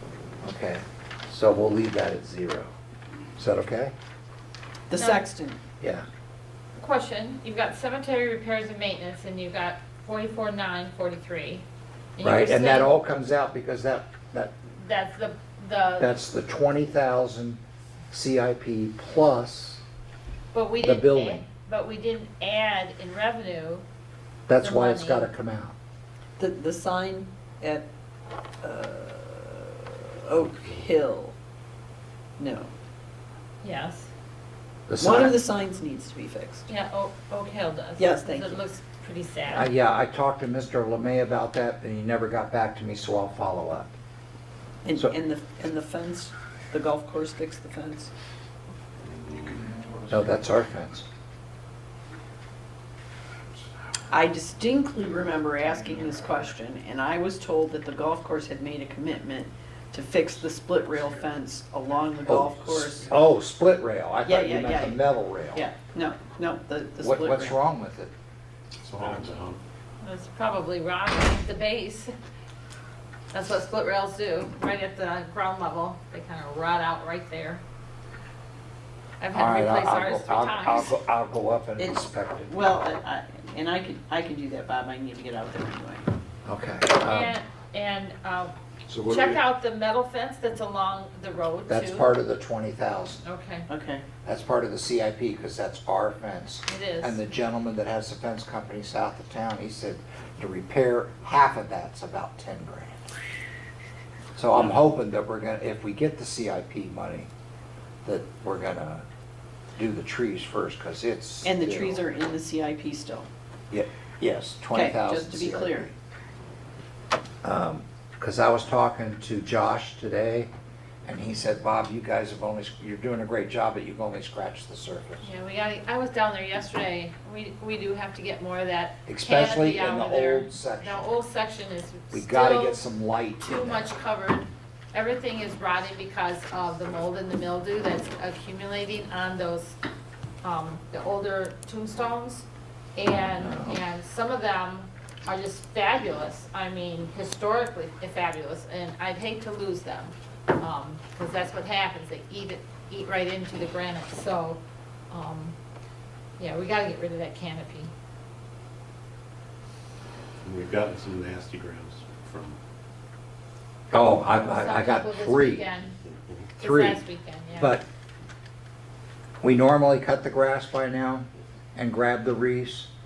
Okay, so we'll leave that at zero. Is that okay? The No. sexton, Yeah. Question, you've got cemetery repairs and maintenance, and you've got forty-four nine forty-three. Right, and that all comes out because that, that, That's the, the, that's the twenty thousand CIP plus, but we the didn't. add- building. But we didn't add in revenue, that's The why it's money. gotta come out. the, the sign at, uh, Oak Hill. No, yes. The one sign- of the signs needs to be fixed. Yeah, Oak, Oak Hill does. Yes, thank you. It looks pretty Uh, sad. yeah, I talked to Mr. Lemay about that, and he never got back to me, so I'll follow up. And, So- and the, and the fence, the golf course fixed the fence. No, that's our fence. I distinctly remember asking this question, and I was told that the golf course had made a commitment to fix the split rail fence along the golf Oh, course. Oh, split rail, I Yeah, thought you yeah, meant yeah. the metal rail. Yeah, no, no, the, the What, split rail. what's wrong with it? It's all down. That's probably rotting the base. That's what split rails do, right at the ground level. They kind of rot out right there. I've All had right, to I'll- replace I'll go- ours three I'll- I'll times. go, I'll go up and It's- inspect it. Well, I, I- and I could, I could do that, Bob, I need to get out there anyway. Okay. And, um, and, um, So what do Check we, out the metal fence that's along the road too. That's part of the twenty thousand. Okay, Okay, That's part of the CIP, because that's our fence. it is. And the gentleman that has the fence company south of town, he said to repair half of that's about ten grand. So I'm hoping that we're gonna, if we get the CIP money, that we're gonna do the trees first, cause it's. and the trees are in the CIP still. Yeah, yes, twenty thousand. just to be clear. Um, Cause I was talking to Josh today, and he said, Bob, you guys have only, you're doing a great job, but you've only scratched the surface. Yeah, we got, I was down there yesterday. We, we do have to get more of that Especially canopy in the out of there. old section. The old section is We gotta still get some light in Too there. much covered. Everything is rotting because of the mold and the mildew that's accumulating on those, um, the older tombstones. And, No. and some of them are just fabulous. I mean, historically fabulous, and I'd hate to lose them. Um, cause that's what happens. They eat it, eat right into the granite, so, um, yeah, we gotta get rid of that canopy. And We've gotten some nasty grams from, Oh, I, I, I Some got people this three, weekend- this three. last weekend, yeah. But we normally cut the grass by now and grab the wreaths,